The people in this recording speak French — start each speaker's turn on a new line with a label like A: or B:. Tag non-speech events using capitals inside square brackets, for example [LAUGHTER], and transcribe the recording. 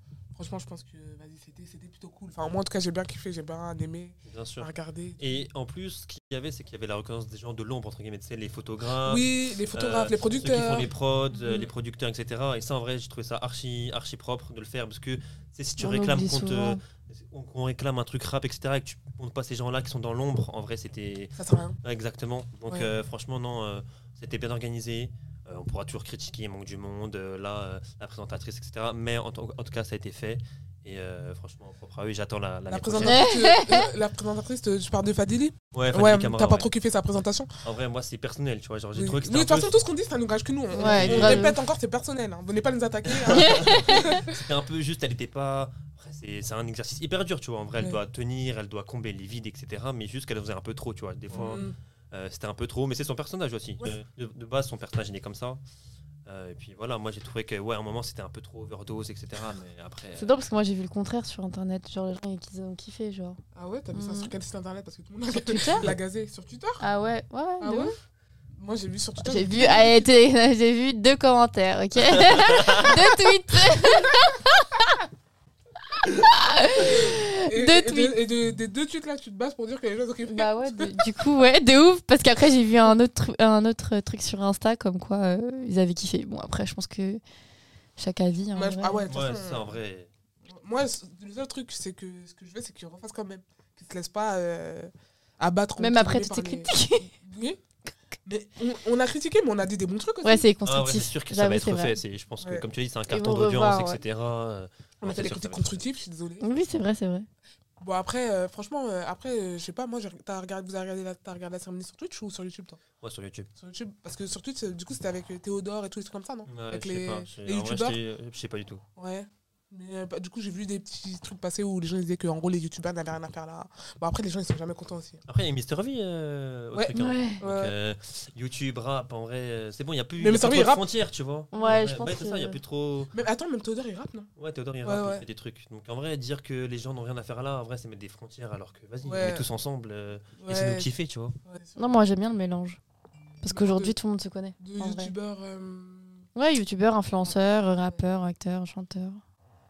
A: franchement, je pense que vas-y, c'était c'était plutôt cool. Enfin, moi, en tout cas, j'ai bien kiffé, j'ai bien aimé,
B: Bien sûr.
A: regardé.
B: Et en plus, ce qu'il y avait, c'est qu'il y avait la reconnaissance des gens de l'ombre, entre guillemets, tu sais, les photographes.
A: Oui, les photographes,
B: euh,
A: les
B: Ceux qui font
A: producteurs.
B: les prods, euh,
A: Mhm.
B: les producteurs, etc. Et ça, en vrai, j'ai trouvé ça archi, archi propre de le faire parce que tu sais, si tu
C: On
B: réclames
C: oublie
B: qu'on te-
C: souvent.
B: on- qu'on réclame un truc rap, etc., et que tu montes pas ces gens-là qui sont dans l'ombre, en vrai, c'était
A: Ça sert à rien.
B: Ouais, exactement. Donc,
A: Ouais.
B: euh, franchement, non, euh, c'était bien organisé. Euh, on pourra toujours critiquer, il manque du monde, euh, là, euh, la présentatrice, etc. Mais en, tout- en tout cas, ça a été fait. Et euh, franchement, propre à eux, j'attends la, l'année
A: La
B: prochaine.
A: présentatrice, euh, la présentatrice, euh, je parle de Fadili.
B: Ouais, Fanny
A: Ouais,
B: Camara,
A: t'as pas
B: ouais.
A: trop kiffé sa présentation.
B: En vrai, moi, c'est personnel, tu vois. Genre, j'ai
A: Oui.
B: trouvé que
A: Mais de toute
B: c'était un peu-
A: façon, tout ce qu'on dit, ça nous gage que nous. On,
C: Ouais,
A: on
B: grave.
A: répète encore, c'est personnel. hein. Venez pas nous attaquer. hein.
B: c'était un peu juste, elle était pas. Après, C'est c'est un exercice hyper dur, tu vois. En vrai, elle
A: Ouais.
B: doit tenir, elle doit combler les vides, etc. Mais juste qu'elle faisait un peu trop, tu vois. Des fois,
A: Mm.
B: euh, c'était un peu trop, mais c'est son personnage aussi.
A: Ouais.
B: De, de- de base, son personnage, il est comme ça. Euh, et puis voilà, moi, j'ai trouvé que, ouais, à un moment, c'était un peu trop overdose, etc. Mais après.
C: Ah. C'est drôle parce que moi, j'ai vu le contraire sur internet. Genre, les gens ils ont kiffé, genre.
A: Ah ouais, t'as vu ça
C: Mm.
A: sur quel site internet Parce que tout le monde
C: Sur Twitter
A: l'a gazé. Sur Twitter
C: Ah ouais, ouais, ouais.
A: Ah
C: de
A: ouais
C: ouf.
A: Moi, j'ai vu sur Twitter.
C: J'ai vu, allez, t'es- [LAUGHS] j'ai vu deux commentaires,
B: [LAUGHS]
C: ok Deux tweets
A: Et- et-
C: deux
A: et
C: tweets.
A: Et de- des deux tweets là, tu te bases pour dire que les gens ont kiffé.
C: Bah ouais, de- du coup, ouais, de ouf Parce qu'après, j'ai vu un autre, tru- un autre truc sur Insta comme quoi euh, ils avaient kiffé. Bon, après, je pense que chaque avis. hein, en
A: Moi, je-
C: vrai.
A: Ah ouais, de toute
B: Ouais,
A: façon,
B: c'est ça, en vrai.
A: Moi, c- le seul truc, c'est que ce que je veux, c'est qu'ils refassent quand même. Qu'ils se laissent pas euh, abattre.
C: Même
A: entre
C: après toutes
A: guillemets,
C: ces
A: par les-
C: critiques. [LAUGHS]
A: Oui. Mais on, on a critiqué, mais on a dit des bons trucs aussi.
C: Ouais, c'est
B: Ah ouais, c'est
C: constructif.
B: sûr que ça
C: J'avoue,
B: va être
C: c'est vrai.
B: fait. C'est- Je pense que,
A: Ouais.
B: comme tu as dit, c'est un
C: Ils
B: carton
C: vont
B: d'audience,
C: revoir, ouais.
B: etc. Euh,
A: On a
B: c'est
A: fait des critiques
B: sûr que ça va être fait.
A: constructives, je suis désolée.
C: Oui, c'est vrai, c'est vrai.
A: Bon, après, euh, franchement, euh, après, euh, je sais pas, moi, j'ai- t'as regardé, vous avez regardé la, t'as regardé la cérémonie sur Twitch ou sur YouTube, toi
B: Ouais, sur YouTube.
A: Sur YouTube, parce que sur Twitch, euh, du coup, c'était avec euh, Théodore et tous les trucs comme ça, non
B: Ouais,
A: Avec
B: je sais
A: les,
B: pas. Je-
A: les
B: en vrai,
A: youtubeurs
B: j'étais- Je sais pas du tout.
A: Ouais. Mais euh, bah, du coup, j'ai vu des petits trucs passer où les gens disaient que, en gros, les youtubeurs n'avaient rien à faire là. Bon, après, les gens, ils sont jamais contents aussi.
B: Après, il y a Mister V euh, au
A: Ouais.
B: truc, hein.
C: Ouais.
B: Donc,
A: Ouais.
B: euh, YouTube, rap, en vrai, euh, c'est bon, il n'y a plus,
A: Mais
B: il y a
A: Mr.
B: plus
A: V,
B: trop
A: il
B: de
A: rappe.
B: frontières, tu vois.
C: Ouais, je pense
B: bah, c'est ça,
C: que-
B: il n'y a plus trop.
A: Mais attends, même Théodore, il rappe, non
B: Ouais, Théodore, il
A: Ouais,
B: rappe, il
A: ouais.
B: fait des trucs. Donc, en vrai, dire que les gens n'ont rien à faire là, en vrai, c'est mettre des frontières alors que, vas-y,
A: Ouais.
B: on est tous ensemble euh, et c'est
A: Ouais,
B: nous kiffer, tu vois.
A: ouais, c'est sûr.
C: Non, moi j'aime bien le mélange. Parce qu'aujourd'hui tout le monde se connaît.
A: de
C: en vrai.
A: youtubeurs. euh,
C: Ouais, youtubeur, influenceur, rappeur, acteur, chanteur.